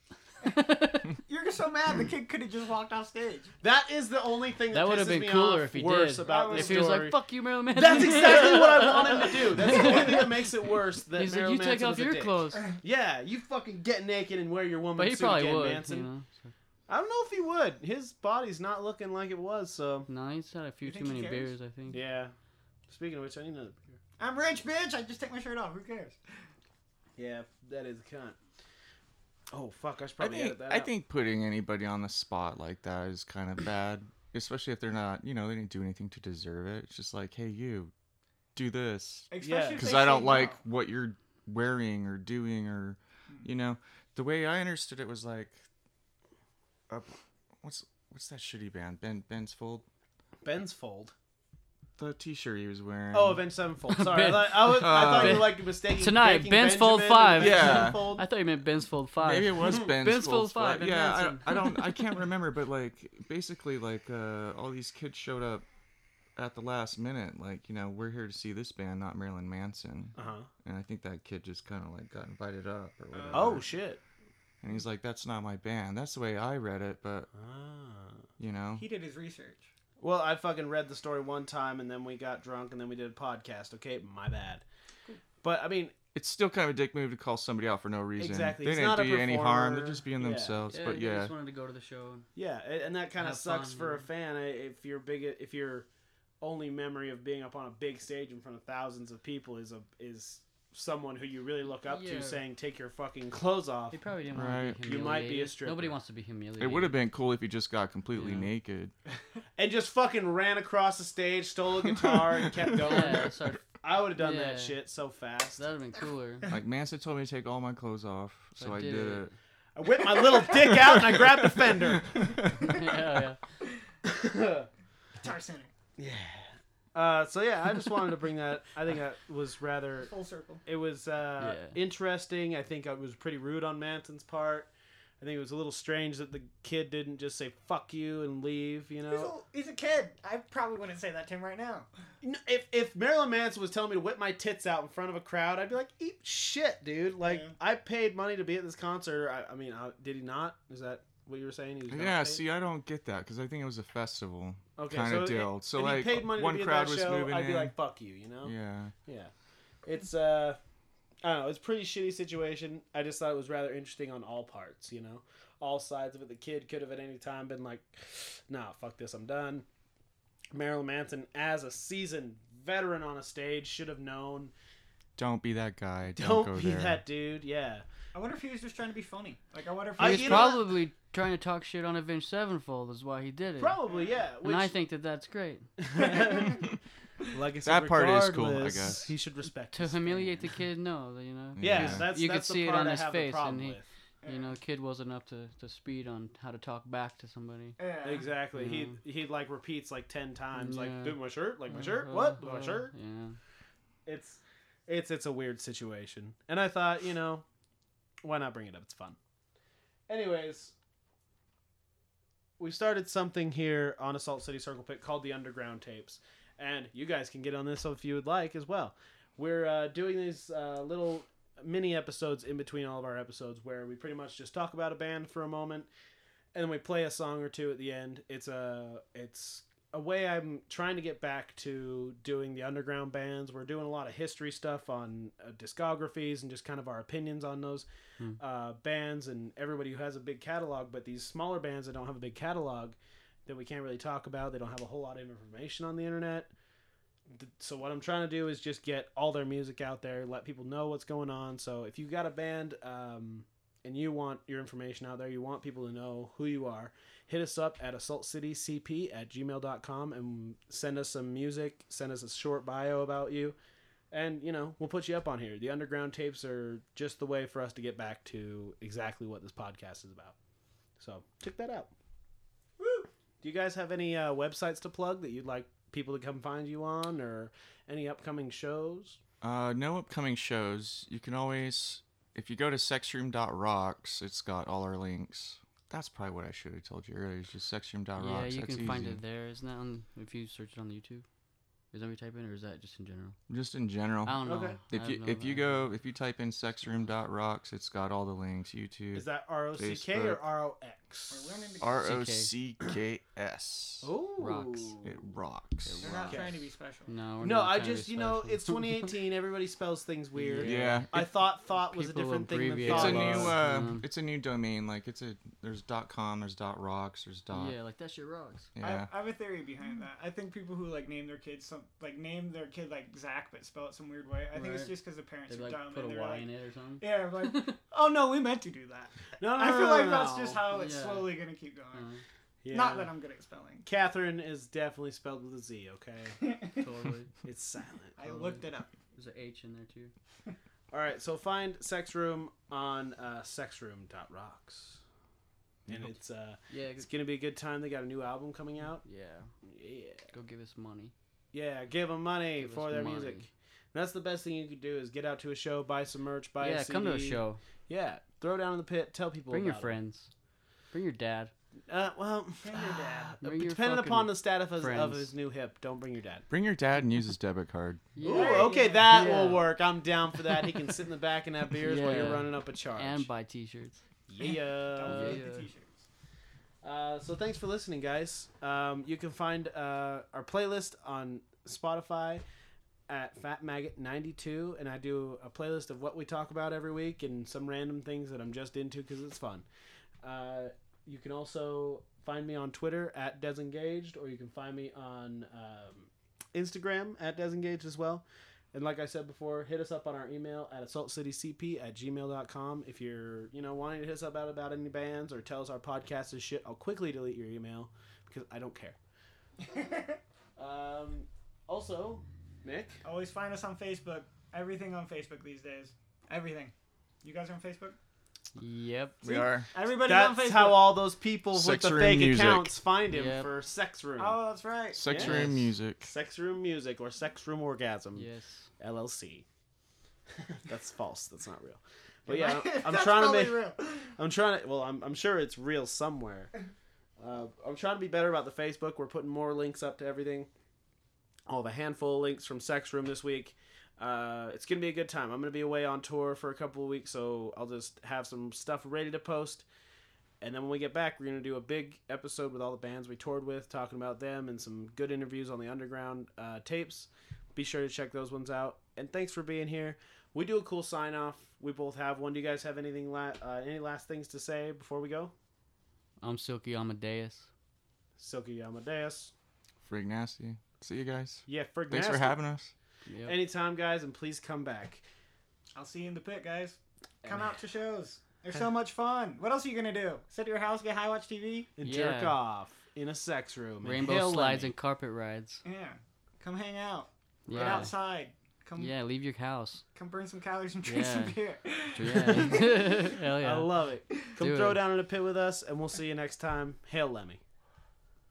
You're so mad the kid could have just walked off stage. That is the only thing that, That would would've have been cooler if he worse did. About That this if he was story. like, "Fuck you, Marilyn Manson," That's exactly what I want him to do. That's the only thing that makes it worse. That He's like, Marilyn "You take Manson off was a your dick." clothes," Yeah, you fucking get naked and wear your woman but he suit probably again, would. Manson. You know? so- I don't know if he would. His body's not looking like it was. So No, he's had a few You too think he many cares? beers, I think. yeah. Speaking of which, I need another beer. I'm rich, bitch. I just take my shirt off. Who cares? Yeah, that is a cunt. Oh fuck! I should I probably think edit that. I out. think putting anybody on the spot like that is kind of bad, especially if they're not, you know, they didn't do anything to deserve it. It's just like, hey, you, do this Especially If because I don't like what you're wearing or doing or, you Mm. know, the way I understood it was like, uh, what's what's that shitty band? Ben Ben's Fold. Ben's fold. The T-shirt he was wearing. Oh, Avenged Sevenfold. Sorry, Ben- I, thought- I, was, I thought you Ben- were like mistaking Tonight, Breaking Ben's Fold Benjamin and Five. Avenged Yeah. Sevenfold. I thought you meant Ben's Fold Five. Maybe it was Ben's, Ben's Fool's Fool's Five Flag. and Yeah, I Benson. don't, I don't, I can't remember, but like basically, like uh, all these kids showed up at the last minute, like you know, we're here to see this band, not Marilyn Manson. Uh huh. And I think that kid just kind of like got invited up or whatever. Oh shit. and he's like, "That's not my band." That's the way I read it, but Ah. you know, He did his research. Well, I fucking read the story one time, and then we got drunk, and then we did a podcast. Okay, my bad. But I mean, it's still kind of a dick move to call somebody out for no reason. Exactly. They It's didn't not a do you any harm. They're performer. just being Yeah. themselves. Yeah, But they yeah, just wanted to go to the show. and- yeah, a- and that kind of Have sucks fun, for a yeah. fan I- if your big if your only memory of being up on a big stage in front of thousands of people is a is someone who you really look up Yeah. to saying take your fucking clothes off. They probably didn't want Right. to be humiliated. You might be a Nobody stripper. wants to be humiliated. it would have been cool if he just got completely Yeah. naked. and just fucking ran across the stage, stole a guitar, and kept going. Yeah, that's our- I would have done Yeah. that shit so fast. that'd have been cooler. Like Manson told me to take all my clothes off, so, I, did, it. I whipped my little dick out and I grabbed a fender. yeah, Guitar Center, Uh, so yeah, I just wanted to bring that. I think that was rather. full circle. It was uh, Yeah. interesting. I think it was pretty rude on Manson's part. I think it was a little strange that the kid didn't just say "fuck you" and leave. You He's a, know, he's a kid. I probably wouldn't say that to him right now. You know, if if Marilyn Manson was telling me to whip my tits out in front of a crowd, I'd be like, "Eat shit, dude!" Like Yeah. I paid money to be at this concert. I, I mean, I, did he not? Is that what you were saying? He was not Yeah, paid? see, I don't get that because I think it was a festival okay, kind so of it- deal. so if like he paid money one to be crowd at that was show, moving I'd be in. like, "Fuck you," you know? yeah, Yeah. It's uh I don't know, it's a pretty shitty situation. I just thought it was rather interesting on all parts, you know. All sides of it. The kid could have at any time been like, nah, fuck this, I'm done. Marilyn Manson as a seasoned veteran on a stage should have known. don't be that guy. Don't, Don't, go be there. that dude, yeah. I wonder if he was just trying to be funny. Like I wonder if I- he was you know what? probably trying to talk shit on Avenged Sevenfold. Is why he did it. Probably, yeah. Which, And I think that that's great. like I That part is cool, I regardless, guess. He should respect To his humiliate the fans. kid, no, you know. Yeah, Yeah. that's You that's the could see it part on I his have face, a problem and he- with. You know, kid wasn't up to, to speed on how to talk back to somebody. Yeah. Exactly. Yeah. He he like repeats like ten times, like Yeah. do my shirt, like my Uh, shirt, uh, what? Do uh, my shirt. Yeah. It's it's it's a weird situation. And I thought, you know, why not bring it up? It's fun. Anyways, we started something here on Assault City Circle Pit called the Underground Tapes, and you guys can get on this if you would like as well. We're uh, doing these uh, little mini episodes in between all of our episodes where we pretty much just talk about a band for a moment, and then we play a song or two at the end. It's a it's a way I'm trying to get back to doing the underground bands. We're doing a lot of history stuff on uh, discographies and just kind of our opinions on those Hmm. uh, bands and everybody who has a big catalog. But these smaller bands that don't have a big catalog that we can't really talk about, they don't have a whole lot of information on the internet. Th- So what I'm trying to do is just get all their music out there, let people know what's going on. So if you've got a band um, and you want your information out there, you want people to know who you are, hit us up at assaultcitycp at gmail.com and send us some music send us a short bio about you and you know we'll put you up on here the underground tapes are just the way for us to get back to exactly what this podcast is about so check that out do you guys have any uh, websites to plug that you'd like people to come find you on or any upcoming shows Uh, no upcoming shows. You can always, if you go to sexroom.rocks, it's got all our links. That's probably what I should have told you earlier. It's just sexroom.rocks. Yeah, you That's can find easy. it there. Isn't that on, if you search it on YouTube? Is that what you type in, or is that just in general? Just in general. I don't know. Okay. I If you don't know if you that. go if you type in sexroom.rocks, it's got all the links. is YouTube. that r-o-c-k or Facebook. r-o-x We're learning to- R O C K S. oh Rocks. It rocks. They're not Okay. trying to be special. Oh, No, we're no not i trying to be just you know special. it's 2018 everybody spells things weird Yeah. Yeah. I It- thought thought was a people different thing than abbreviate thought. it's a Yeah. new was. uh, Um, it's a new domain. Like it's a there's dot com, there's dot rocks, there's dot. yeah, like that shit rocks. Yeah. I, I have a theory behind that. I think people who like name their kids some like name their kid like Zach but spell it some weird way. I think it's Right. just because the parents They are like dumb put a and they're Y like, in it or something. yeah, I'm like oh no, we meant to do that. No, no, I feel no, like no, that's no. just how it's Yeah. slowly gonna keep going. Uh, Oh, Mm, Yeah. Not that I'm good at spelling. Catherine is definitely spelled with a Z. Okay, totally. it's silent. I looked it up. There's an H in there too. All right, so find Sex Room on uh, sexroom.rocks. And it's uh, Yeah. it's gonna be a good time. They got a new album coming out. Yeah. Yeah, Go give us money. yeah. Give them money Give us for their money. music. And that's the best thing you could do is get out to a show, buy some merch, buy yeah, a CD. come to a show. Yeah, throw down in the pit, tell people. Bring your about it. friends. Bring your dad. Uh, well, Bring your dad. Bring your depending fucking upon the status of, of friends. his new hip, don't bring your dad. Bring your dad and use his debit card. Yeah. Ooh, okay, that Yeah. will work. I'm down for that. He can sit in the back and have beers while you're Yeah. running up a charge. And buy t-shirts. Don't uh, yeah. forget the yeah. t-shirts. Uh, so thanks for listening, guys. Um, you can find uh, our playlist on Spotify at Fat Maggot 92, and I do a playlist of what we talk about every week and some random things that I'm just into because it's fun. Uh, you can also find me on Twitter at Desengaged, or you can find me on um, Instagram at Desengaged as well. And like I said before, hit us up on our email at assaultcitycp at gmail.com. If you're, you know, wanting to hit us up about, about any bands or tell us our podcast is shit, I'll quickly delete your email because I don't care. um, also, Nick, Always find us on Facebook. Everything on Facebook these days. Everything. You guys are on Facebook? Yep. We are. Everybody's on that's Facebook. how all those people Sex with the Room fake Music. accounts find him Yep. for sex room. Oh, that's right. Sex Yeah. room music. Sex room music or sex room orgasm Yes. LLC. that's false. That's not real. But yeah, I'm trying to That's probably make. real. I'm trying to. Well, I'm, I'm sure it's real somewhere. Uh, I'm trying to be better about the Facebook. We're putting more links up to everything. I'll have a handful of links from Sex Room this week. Uh, it's gonna be a good time. I'm gonna be away on tour for a couple of weeks, so I'll just have some stuff ready to post. And then when we get back, we're gonna do a big episode with all the bands we toured with, talking about them and some good interviews on the underground uh, tapes. Be sure to check those ones out. And thanks for being here. We do a cool sign off. We both have one. Do you guys have anything la- uh, any last things to say before we go? I'm Silky Amadeus. Silky Amadeus. Frig nasty. See you guys. Yeah, frick Thanks for nasty. having us. Yep. Anytime, guys, and please come back. I'll see you in the pit, guys. Come out to shows. They're so much fun. What else are you gonna do? Sit at your house, get high, watch TV? And Yeah. jerk off in a sex room. and Rainbow hail slides Lenny. and carpet rides. Yeah. Come hang out. Get Yeah. outside. Come Yeah, leave your house. come burn some calories and drink some Yeah. beer. Yeah. Hell I yeah. love it. Come Do throw it. down in a pit with us, and we'll see you next time. Hail Lemmy.